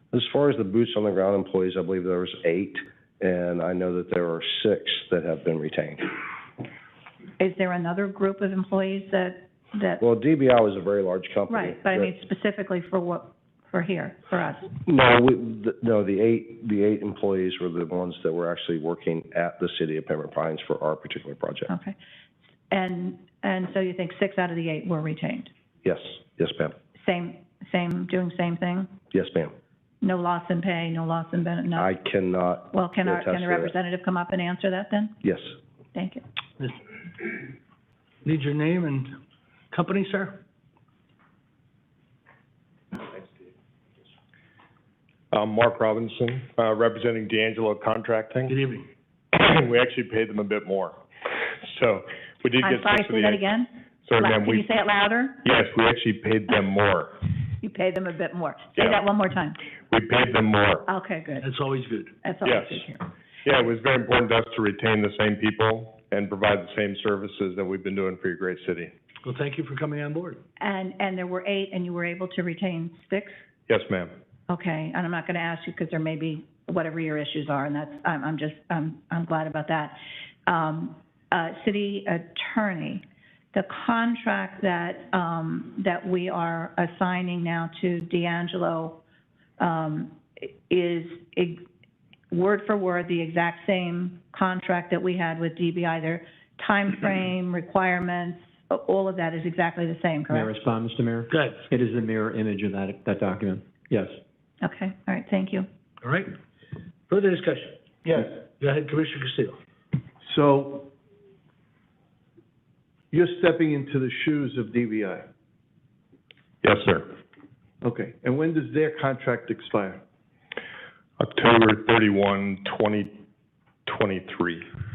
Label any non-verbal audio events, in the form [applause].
As far as the boots on the ground employees, I believe there was eight, and I know that there are six that have been retained. Is there another group of employees that, that, Well, DBI was a very large company. right, but I mean specifically for what, for here, for us? No, we, th- no, the eight, the eight employees were the ones that were actually working at the city of Pembroke Pines for our particular project. Okay. And, and so you think six out of the eight were retained? Yes, yes, ma'am. Same, same, doing same thing? Yes, ma'am. No loss in pay, no loss in benefit, no? I cannot, Well, can our, attest can to the that. representative come up and answer that then? yes. Thank you. Need your name and company, sir? Um, Mark Robinson, uh, representing D'Angelo Contracting. [clears throat] Good evening. We actually paid them a bit more. So we did I'm get sorry, six of say the that eight. again? Sorry, Lou- ma'am, Can you we, say it louder? yes, we actually paid them more. You pay them a bit more. Say Yeah. that one more time. We paid them more. Okay, good. That's always good. That's all I Yes. should hear. Yeah, it was very important to us to retain the same people and provide the same services that we've been doing for your great city. Well, thank you for coming on board. And, and there were eight, and you were able to retain six? Yes, ma'am. Okay, and I'm not going to ask you because there may be whatever your issues are, and that's, I'm, I'm just, I'm, I'm glad about that. Um, uh, city attorney, the contract that, um, that we are assigning now to D'Angelo, um, is ex- word for word the exact same contract that we had with DBI. Their timeframe, requirements, a- all of that is exactly the same, May I correct? respond, Mr. Mayor? Good. It is the mirror image of that, that document, yes. Okay, all right, thank you. All right. Further discussion? Yes, Go ahead, Commissioner Castillo. so you're stepping into the shoes of DVI. Yes, sir. Okay, and when does their contract expire? October 31, 2023.